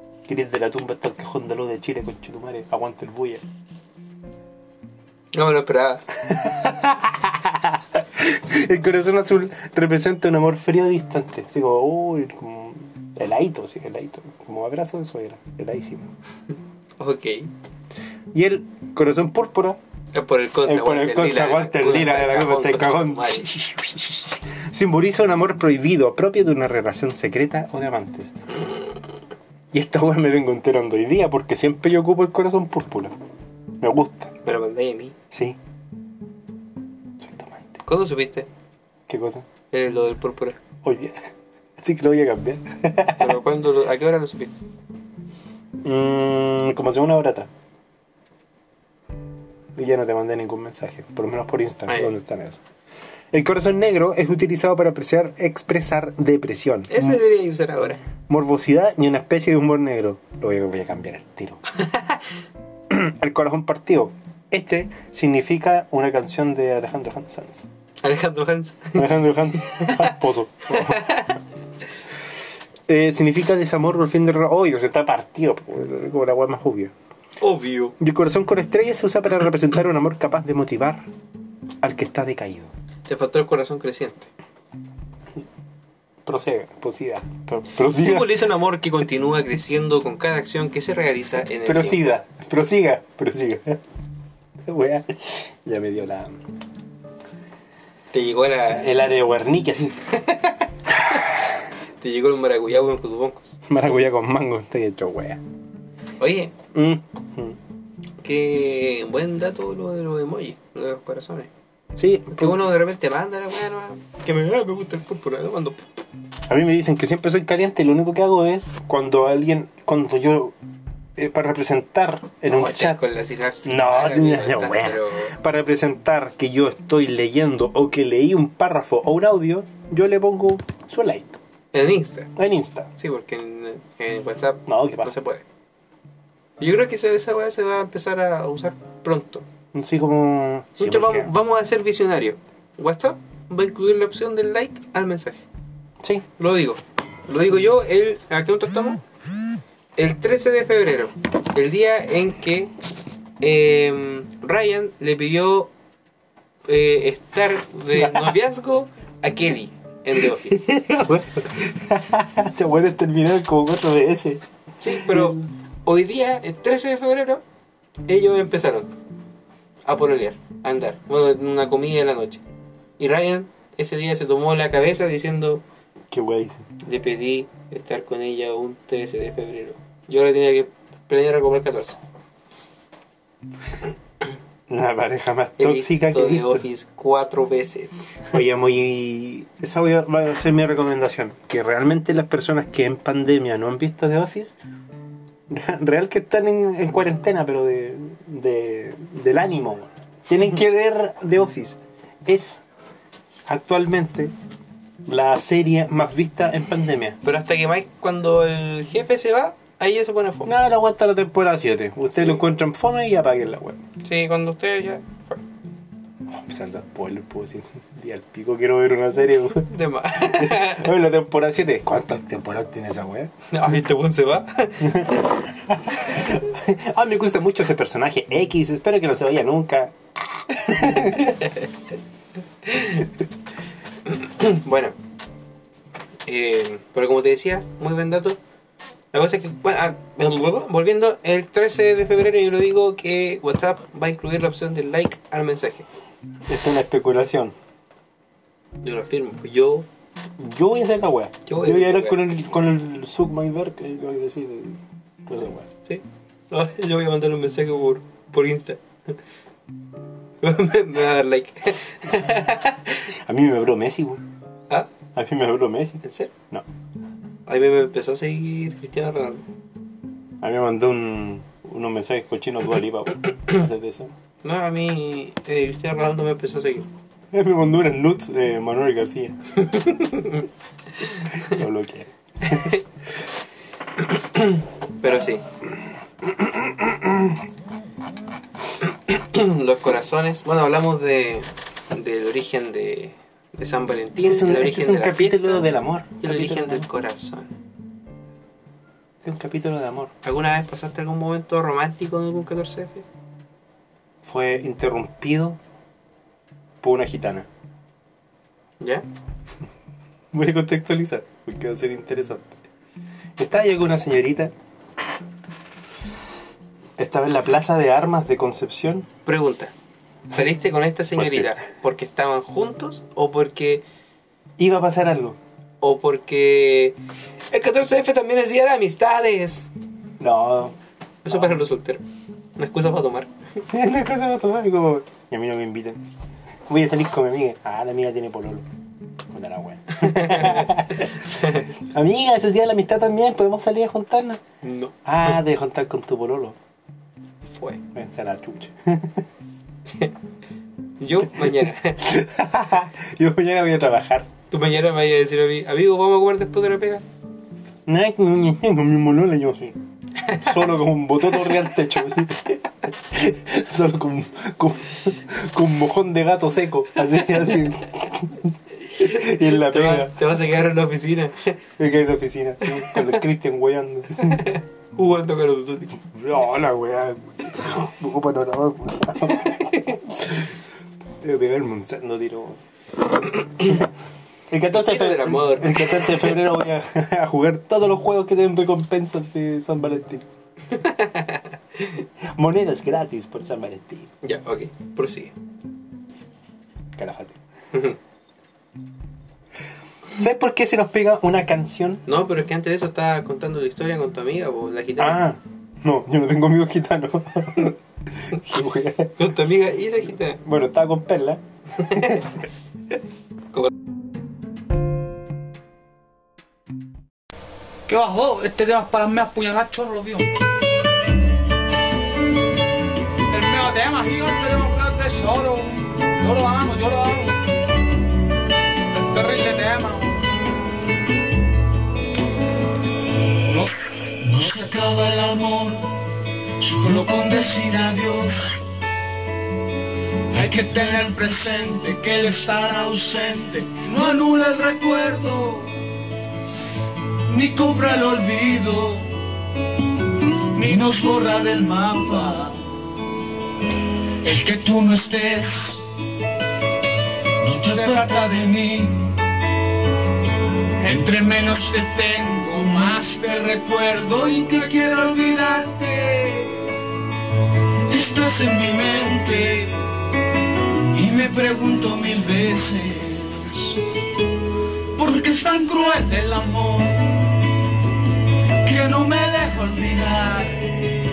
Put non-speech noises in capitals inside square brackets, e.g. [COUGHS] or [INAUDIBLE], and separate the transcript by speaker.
Speaker 1: que eres de la tumba hasta el cajón de luz de Chile, con Chitumare, aguante el bulla.
Speaker 2: No ah, me lo esperaba.
Speaker 1: [LAUGHS] El corazón azul representa un amor frío distante. Así como, uy, como heladito, sí, heladito. Como abrazo de suegra, heladísimo.
Speaker 2: Ok.
Speaker 1: Y el corazón púrpura
Speaker 2: Es por el consa.
Speaker 1: es por el consa aguante el lila de la copa del cajón. [LAUGHS] Simboliza un amor prohibido, propio de una relación secreta o de amantes. Y esta weá me vengo enterando hoy día porque siempre yo ocupo el corazón púrpura. Me gusta,
Speaker 2: Me lo mandé a mí.
Speaker 1: sí.
Speaker 2: ¿Cuándo supiste
Speaker 1: ¿Qué cosa?
Speaker 2: eh, lo del púrpura?
Speaker 1: Hoy día. [LAUGHS] Así que lo voy a cambiar. [LAUGHS]
Speaker 2: ¿Pero cuándo lo- ¿A qué hora lo supiste?
Speaker 1: Mm, como hace una hora atrás. Y ya no te mandé ningún mensaje, por lo menos por Instagram,
Speaker 2: Ah, ya.
Speaker 1: ¿dónde están eso? El corazón negro es utilizado para apreciar- expresar depresión,
Speaker 2: Ese
Speaker 1: m-
Speaker 2: debería usar ahora.
Speaker 1: morbosidad y una especie de humor negro. Lo voy a, voy a cambiar el tiro. el corazón partido. Este significa una canción de Alejandro Hans Sanz.
Speaker 2: Alejandro Hans.
Speaker 1: Alejandro Hans, Hans Pozo. Eh, significa desamor por el fin de odio, se está partido, po, como la weá más obvia.
Speaker 2: Obvio.
Speaker 1: Y el corazón con estrellas se usa para representar un amor capaz de motivar al que está decaído.
Speaker 2: Te faltó el corazón creciente.
Speaker 1: Proceda, proceda. pro- Prosiga.
Speaker 2: Simboliza un amor que continúa creciendo con cada acción que se realiza en el tiempo.
Speaker 1: Prosiga, prosiga, prosiga. [LAUGHS] Weá, Ya me dio la,
Speaker 2: Te llegó la, eh,
Speaker 1: el área de guarnique así.
Speaker 2: te llegó el maracuyá con tus boncos.
Speaker 1: Maracuyá con mango, estoy hecho wea.
Speaker 2: Oye,
Speaker 1: Mm.
Speaker 2: qué buen dato lo de los emojis, lo de los corazones.
Speaker 1: Sí,
Speaker 2: Que uno de repente manda la weá, no, que me, ah, me gusta el púrpura, ¿no? Cuando
Speaker 1: A mí me dicen que siempre soy caliente y lo único que hago es cuando alguien, cuando yo, eh, para representar en
Speaker 2: No,
Speaker 1: un
Speaker 2: te-
Speaker 1: chat.
Speaker 2: con la sinapsis Ah,
Speaker 1: No,
Speaker 2: mala,
Speaker 1: no,
Speaker 2: mira,
Speaker 1: no,
Speaker 2: estás,
Speaker 1: bueno.
Speaker 2: pero-
Speaker 1: Para representar que yo estoy leyendo o que leí un párrafo o un audio, yo le pongo su like.
Speaker 2: En Insta.
Speaker 1: En Insta.
Speaker 2: Sí, porque en, en WhatsApp
Speaker 1: no,
Speaker 2: se puede. Yo creo que esa, esa weá se va a empezar a usar pronto.
Speaker 1: Así como. sí,
Speaker 2: Nosotros
Speaker 1: porque-
Speaker 2: vamos, vamos a ser visionarios. WhatsApp va a incluir la opción del like al mensaje.
Speaker 1: Sí. [LAUGHS]
Speaker 2: Lo digo. Lo digo yo. El, ¿A qué momento estamos? El 13 de febrero. El día en que eh, Ryan le pidió eh, estar
Speaker 1: [LAUGHS]
Speaker 2: de noviazgo a Kelly en The Office.
Speaker 1: Te vuelves a terminar como 4 ese
Speaker 2: Sí,
Speaker 1: Mm.
Speaker 2: pero hoy día, el 13 de febrero, ellos empezaron a pololear, a andar. Bueno, en una comida en la noche. Y Ryan ese día se tomó la cabeza diciendo...
Speaker 1: Qué guay.
Speaker 2: Le pedí estar con ella un 13 de febrero. Yo ahora tenía que planear a comer 14.
Speaker 1: La pareja más
Speaker 2: He
Speaker 1: tóxica
Speaker 2: visto
Speaker 1: que he
Speaker 2: The
Speaker 1: visto.
Speaker 2: Office cuatro veces.
Speaker 1: Oye, muy... Esa voy a- va a ser mi recomendación. Que realmente las personas que en pandemia no han visto The Office, [LAUGHS] real que están en, en cuarentena, pero de, de- del ánimo. Tienen que ver The Office. Es actualmente la serie más vista en pandemia.
Speaker 2: Pero hasta que Mike, cuando el jefe se va, ahí ya se pone fome.
Speaker 1: Nada, la aguanta la temporada 7. Ustedes lo encuentran fome y apaguen la web.
Speaker 2: Sí, cuando usted ya...
Speaker 1: Empezando a spoiler, [LAUGHS] puedo decir. Día al pico quiero ver una serie.
Speaker 2: De más. [LAUGHS]
Speaker 1: Oye, la temporada 7. ¿Cuántas temporadas tiene esa web?
Speaker 2: No, este buen se va.
Speaker 1: [LAUGHS] Ah, me gusta mucho ese personaje X, espero que no se vaya nunca.
Speaker 2: bueno, eh, pero como te decía, muy buen dato. La cosa es que, bueno, ah, volviendo, el 13 de febrero yo lo digo que WhatsApp va a incluir la opción del like al mensaje.
Speaker 1: Esta es la especulación.
Speaker 2: Yo lo afirmo. pues Yo,
Speaker 1: Yo voy a hacer la wea. Yo voy, a
Speaker 2: hacer la
Speaker 1: hablar
Speaker 2: wea.
Speaker 1: con el, con el Zuck Mayberg y le voy a decir. eh, toda esa wea.
Speaker 2: ¿sí? [LAUGHS] Ah, Yo voy a mandar un mensaje por, por Insta. [LAUGHS] me, me va a dar like. [LAUGHS]
Speaker 1: A mí me habló Messi, güey.
Speaker 2: ¿Ah?
Speaker 1: A mí me habló Messi.
Speaker 2: ¿En serio?
Speaker 1: No.
Speaker 2: A mí me empezó a seguir Cristiano Ronaldo.
Speaker 1: A mí me mandó un, unos mensajes cochinos de
Speaker 2: [COUGHS]
Speaker 1: Alipa, güey. Antes de eso.
Speaker 2: No, a mí eh, Cristiano Ronaldo me empezó a seguir.
Speaker 1: Eh, Me mandó unas nudes de Manuel García.
Speaker 2: [LAUGHS]
Speaker 1: Lo bloqueé.
Speaker 2: Pero sí. Los corazones. Bueno, hablamos de, del origen de, de San Valentín.
Speaker 1: Este es un-
Speaker 2: el
Speaker 1: este
Speaker 2: origen
Speaker 1: es un
Speaker 2: de la
Speaker 1: capítulo
Speaker 2: fiesta
Speaker 1: del amor.
Speaker 2: Y el
Speaker 1: Capítulo
Speaker 2: origen
Speaker 1: del
Speaker 2: del corazón.
Speaker 1: Es un capítulo de amor.
Speaker 2: ¿Alguna vez pasaste algún momento romántico en algún 14F?
Speaker 1: Fue interrumpido por una gitana.
Speaker 2: ¿Ya?
Speaker 1: Voy a contextualizar, porque va a ser interesante. Estaba yo con una señorita. Estaba en la plaza de armas de Concepción.
Speaker 2: Pregunta. ¿Saliste con esta señorita porque estaban juntos o porque...
Speaker 1: Iba a pasar algo.
Speaker 2: O porque... El 14F también es día de amistades.
Speaker 1: No. [LAUGHS]
Speaker 2: Eso
Speaker 1: Ah.
Speaker 2: para los solteros. Una excusa para tomar.
Speaker 1: Una cosa automática. Y a mí no me invitan. Voy a salir con mi amiga. Ah, la amiga tiene pololo. Puta la wea. [LAUGHS] amiga, es el día de la amistad también. Podemos salir a juntarnos.
Speaker 2: No.
Speaker 1: Ah, de juntar con tu pololo.
Speaker 2: Fue.
Speaker 1: Vence a la chucha. [LAUGHS]
Speaker 2: [LAUGHS] Yo mañana.
Speaker 1: Yo mañana voy a trabajar.
Speaker 2: Tú mañana me vas a decir a mí, amigo, vamos a comer después de la pega.
Speaker 1: No, no, no, no, con mi molola yo sí. Solo con un botón real al techo, así. Solo con, con, con un mojón de gato seco, así, así. Y en la
Speaker 2: Te,
Speaker 1: pega,
Speaker 2: vas- te vas a quedar en la oficina [LAUGHS]
Speaker 1: me quedé en la oficina, así, con el Cristian weyando.
Speaker 2: jugando con los Duty.
Speaker 1: Hola, [LAUGHS] weá. Me ocupa no grabar, weá. [LAUGHS] Debo pegarme un sendo tiro. [COUGHS] El 14, de
Speaker 2: Tiro del amor.
Speaker 1: febrero, el 14 de febrero voy a, a jugar todos los juegos que tienen recompensas de San [LAUGHS] Valentín. Monedas gratis por San Valentín.
Speaker 2: Ya, ok, prosigue.
Speaker 1: [LAUGHS] Calafate. ¿Sabes por qué se nos pega una canción?
Speaker 2: No, pero es que antes de eso estaba contando tu historia con tu amiga o la gitana.
Speaker 1: Ah, no, yo no tengo amigos gitanos. [LAUGHS] Qué weá.
Speaker 2: Con tu amiga y la gitana.
Speaker 1: bueno, estaba con Perla.
Speaker 3: ¿Qué vas vos? Este te vas para las meas puñaladas, chorro, tío. El meo tema, yo queremos hablar de tesoro. Yo lo amo, yo lo amo. El terrible tema.
Speaker 4: No, no se acaba el amor, solo con decir adiós. Hay que tener presente que el estar ausente no anula el recuerdo, ni cubra el olvido, ni nos borra del mapa. El que tú no estés no se trata de mí. Entre menos te tengo, más te recuerdo y que quiero olvidarte. Estás en mi mente y me pregunto mil veces por qué es tan cruel el amor que no me deja olvidar,